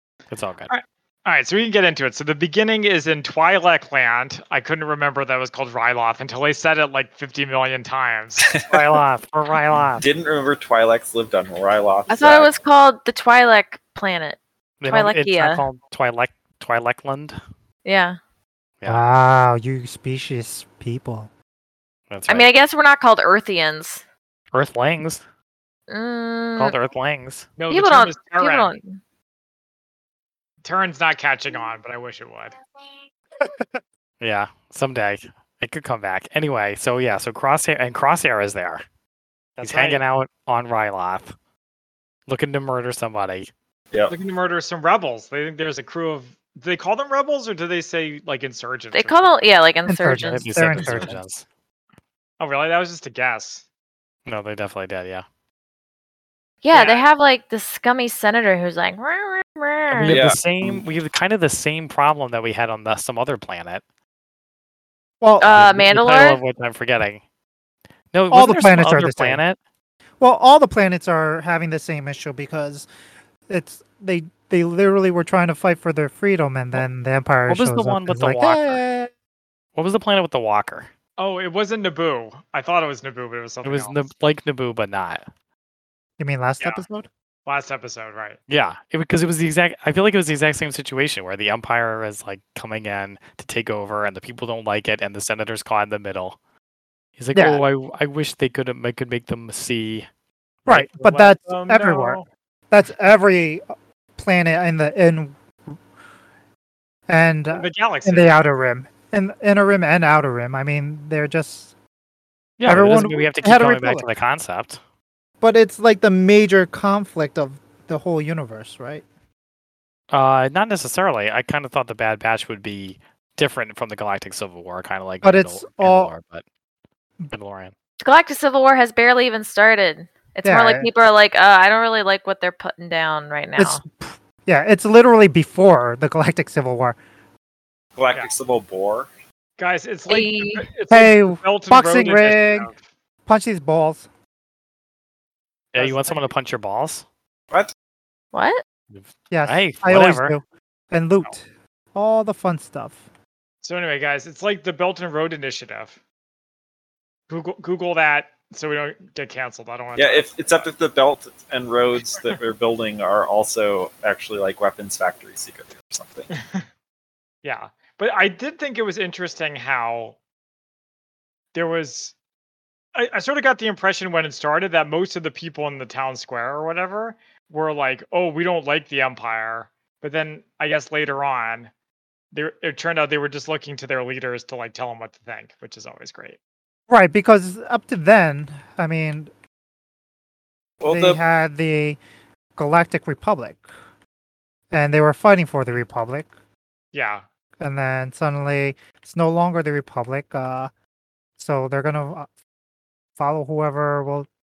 It's all good. All right, so we can get into it. So the beginning is in Twi'lek land. I couldn't remember that it was called Ryloth until they said it like 50 million times. Ryloth. We're Ryloth. Didn't remember Twi'leks lived on Ryloth. I thought Zach. it was called the Twi'lek planet. They don't- It's Twi'lekia. not called Twi'lek, Twi'lekland. Yeah. Yeah. Wow, you specious people. That's I right. mean, I guess we're not called Earthians. Earthlings. Mm, Called Earthlings. no, the people term don't. is People Terran. don't. Terran's not catching on, but I wish it would. Yeah, someday it could come back. Anyway, so yeah, so Crosshair and Crosshair is there. That's He's hanging out on Ryloth, looking to murder somebody. Looking to murder some rebels. They think there's a crew of. Do they call them rebels or do they say like insurgents? They or call them, yeah, like Insurgents. insurgents. Maybe they're some insurgents. insurgents. something? Oh, really? That was just a guess. No, they definitely did. Yeah, Yeah, Yeah. they have like this scummy senator who's like, "Rah, rah, rah." we have Yeah. the same. We have kind of the same problem that we had on the, some other planet. Well, uh, The title of Mandalore. which I'm forgetting. No, All wasn't there the some planets are other the same. planet. Well, all the planets are having the same issue because it's they they literally were trying to fight for their freedom, and then the empire. what was shows the up one and with is the like, walker? "Eh." What was the planet with the walker? Oh, it wasn't Naboo. I thought it was Naboo, but it was It something was else. Nab- like Naboo, but not. You mean last Yeah. episode? Last episode, right? Yeah, because it, was the exact. I feel like it was the exact same situation where the empire is like coming in to take over, and the people don't like it, and the senator's caught in the middle. He's like, Yeah. "Oh, I, I wish they could I could make them see." Right, but Let that's Um, them everywhere. know. That's every planet in the in and uh, The galaxy. in the outer rim, in inner rim and outer rim. I mean, they're just. Yeah, but it doesn't Everyone mean we have to had keep going a back to the concept. But it's like the major conflict of the whole universe, right? Uh, not necessarily. I kind of thought the Bad Batch would be different from the Galactic Civil War, kind of like. But it's Mandal- all- Mandalore, but Mandalorian. Galactic Civil War has barely even started. It's more Yeah. like people are like, uh, I don't really like what they're putting down right now. It's yeah, it's literally before the Galactic Civil War. Galactic Yeah. Civil War. Guys, it's like Hey. it's Hey, like Belton boxing Road edition ring. of- punch these balls. Yeah, you want someone to punch your balls? What? Yes, Hey, I whatever. always do. And loot, all the fun stuff. So anyway, guys, it's like the Belton Road Initiative. Google Google that so we don't get canceled. I don't want. Yeah, if, except if the belt and roads that we're building are also actually like weapons factory secretly or something. Yeah, but I did think it was interesting how there was. I, I sort of got the impression when it started that most of the people in the town square or whatever were like, "Oh, we don't like the empire," but then I guess later on, there it turned out they were just looking to their leaders to like tell them what to think, which is always great. Right, because up to then, I mean, Well, they the had the Galactic Republic, and they were fighting for the Republic, Yeah, and then suddenly it's no longer the Republic. Uh, so they're gonna uh, follow whoever will